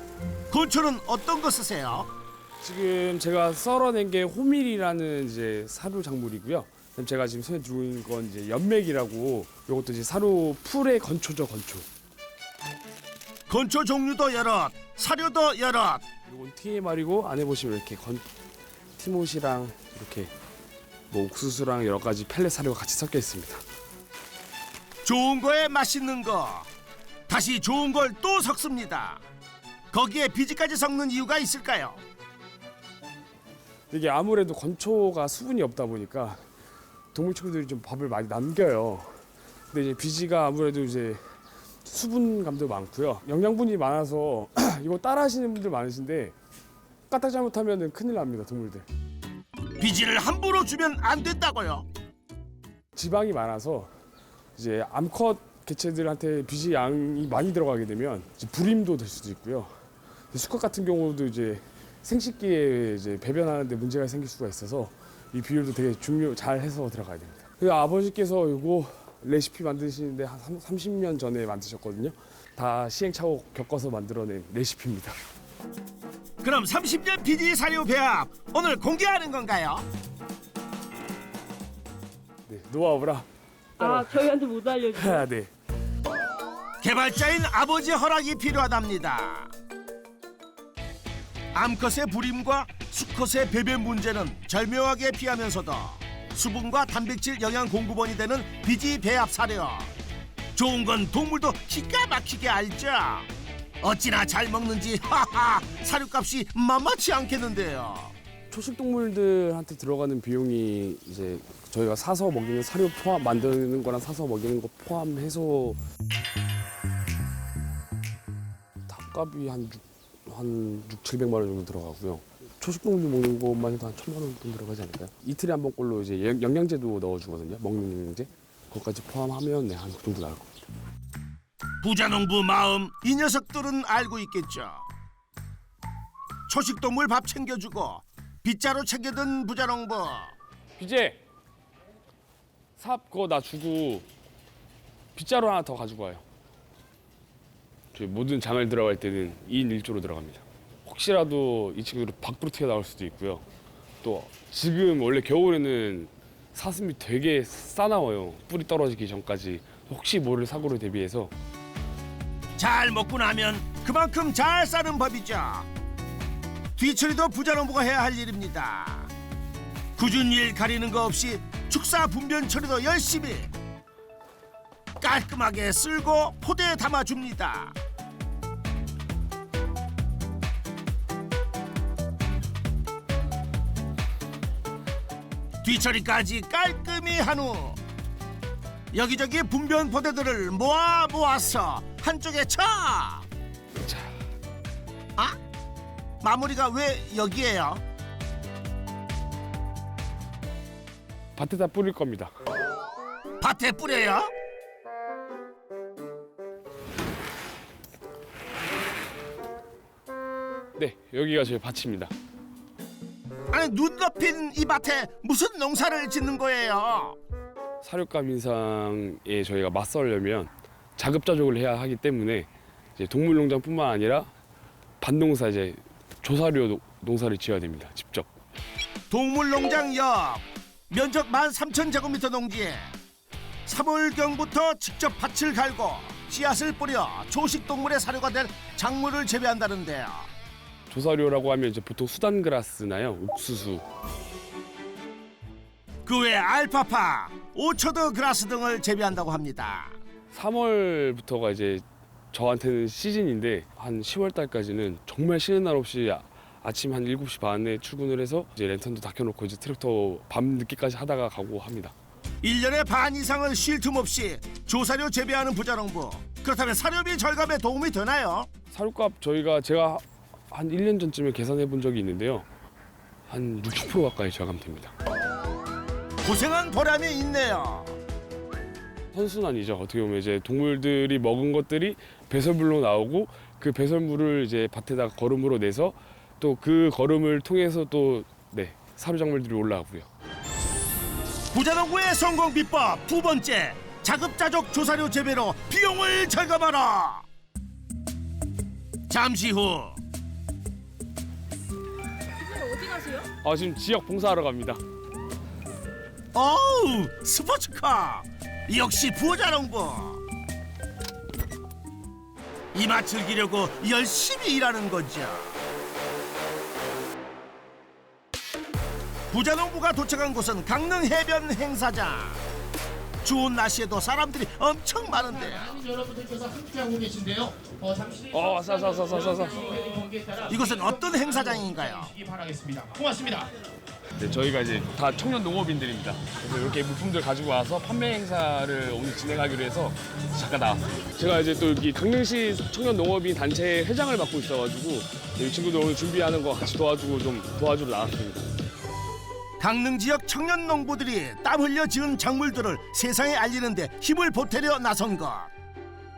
건초는 어떤 거 쓰세요? 지금 제가 썰어낸 게 호밀이라는 이제 사료 작물이고요. 그다음 제가 지금 손에 들고 있는 건 이제 연맥이라고 이것도 이제 사료 풀의 건초죠, 건초. 건초 종류도 여럿, 사료도 여럿. 이건 TMR이고 안에 보시면 이렇게 건 티못이랑 이렇게 뭐 옥수수랑 여러 가지 펠렛 사료가 같이 섞여 있습니다. 좋은 거에 맛있는 거. 다시 좋은 걸 또 섞습니다. 거기에 비지까지 섞는 이유가 있을까요? 이게 아무래도 건초가 수분이 없다 보니까 동물 친구들이 좀 밥을 많이 남겨요. 근데 이제 비지가 아무래도 이제 수분감도 많고요. 영양분이 많아서 이거 따라 하시는 분들 많으신데 까딱 잘못하면 큰일 납니다, 동물들. 비지를 함부로 주면 안 된다고요. 지방이 많아서 이제 암컷 개체들한테 비지 양이 많이 들어가게 되면 이제 불임도 될 수도 있고요. 수컷 같은 경우도 이제 생식기에 이제 배변하는데 문제가 생길 수가 있어서 이 비율도 되게 중요 잘 해서 들어가야 됩니다. 그 아버지께서 이거 레시피 만드시는데 한 30년 전에 만드셨거든요. 다 시행착오 겪어서 만들어낸 레시피입니다. 그럼 30년 비지 사료 배합 오늘 공개하는 건가요? 네, 노하우라 아 저희한테 못 알려주세요. 해야 돼. 개발자인 아버지 허락이 필요하답니다. 암컷의 불임과 수컷의 배변 문제는 절묘하게 피하면서도 수분과 단백질 영양 공급원이 되는 비지 배합 사료. 좋은 건 동물도 기가 막히게 알죠. 어찌나 잘 먹는지 하하 사료값이 만만치 않겠는데요. 초식 동물들한테 들어가는 비용이 이제 저희가 사서 먹이는 사료 포함 만드는 거랑 사서 먹이는 거 포함해서 닭 값이 한 6, 한 6, 700만 원 정도 들어가고요. 초식 동물 먹는 것만 해도 한 천만 원 정도 들어가지 않을까요? 이틀에 한 번꼴로 이제 영- 영양제도 넣어주거든요. 먹는 영양제. 그것까지 포함하면 네, 한그 정도 나올 겁니다. 부자 농부 마음 이 녀석들은 알고 있겠죠. 초식 동물 밥 챙겨주고 빗자루 챙겨든 부자 농부. 비제 삽 그거 나 주고 빗자루 하나 더 가지고 와요. 저희 모든 장을 들어갈 때는 2인 1조로 들어갑니다. 혹시라도 이 친구들이 밖으로 튀어나올 수도 있고요. 또 지금 원래 겨울에는 사슴이 되게 싸나워요. 뿌리 떨어지기 전까지 혹시 모를 사고를 대비해서 잘 먹고 나면 그만큼 잘 싸는 법이죠. 뒤처리도 부자농부가 해야 할 일입니다. 굳은 일 가리는 거 없이 축사 분변 처리도 열심히 깔끔하게 쓸고 포대에 담아줍니다. 뒤처리까지 깔끔히 한 후 여기저기 분변 포대들을 모아 모아서 한쪽에 쳐. 자, 아? 마무리가 왜 여기에요? 밭에다 뿌릴 겁니다. 밭에 뿌려요? 네, 여기가 저희 밭입니다. 아니 눈 덮인 이 밭에 무슨 농사를 짓는 거예요? 사료값 인상에 저희가 맞서려면 자급자족을 해야 하기 때문에 이제 동물농장뿐만 아니라 밭농사 이제 조사료 노- 농사를 지어야 됩니다. 직접. 동물농장 옆 면적 13,000제곱미터 농지에 3월경부터 직접 밭을 갈고 씨앗을 뿌려 초식 동물의 사료가 될 작물을 재배한다는데요. 조사료라고 하면 이제 보통 수단그라스나요, 옥수수, 그 외 알파파, 오처드 그라스 등을 재배한다고 합니다. 3월부터가 이제 저한테는 시즌인데 한 10월 달까지는 정말 쉬는 날 없이 아- 아침 한 7시 반에 출근을 해서 이제 랜턴도 다 켜놓고 이제 트랙터 밤 늦게까지 하다가 가고 합니다. 일년에반 이상을 쉴 틈 없이 조사료 재배하는 부자농부. 그렇다면 사료비 절감에 도움이 되나요? 사료값 저희가 제가 한 1년 전쯤에 계산해 본 적이 있는데요. 한 60% 가까이 절감됩니다. 고생한 보람이 있네요. 선순환이죠. 어떻게 보면 이제 동물들이 먹은 것들이 배설물로 나오고 그 배설물을 이제 밭에다 거름으로 내서 또 그 거름을 통해서 또 네, 사료 작물들이 올라오고요. 부자농부의 성공 비법 두 번째 자급자족 조사료 재배로 비용을 절감하라. 잠시 후 아 지금 지역 봉사하러 갑니다. 어우 스포츠카! 역시 부자농부 이맛 즐기려고 열심히 일하는 거죠. 부자농부가 도착한 곳은 강릉 해변 행사장 좋은 날씨에도 사람들이 엄청 많은데요 여러분들께서 함께하고 계신데요. 어, 잠시 어, 싸 싸 싸 싸 싸싸. 이곳은 어떤 행사장인가요? 바라겠습니다. 고맙습니다. 네, 저희가 이제 다 청년 농업인들입니다. 그래서 이렇게 물품들 가지고 와서 판매 행사를 오늘 진행하기로 해서 잠깐 나왔습니다. 제가 이제 또 여기 강릉시 청년 농업인 단체 회장을 맡고 있어가지고 이 친구들 오늘 준비하는 거 같이 도와주고 좀 도와주러 나왔습니다. 강릉 지역 청년 농부들이 땀 흘려 지은 작물들을 세상에 알리는데 힘을 보태려 나선 것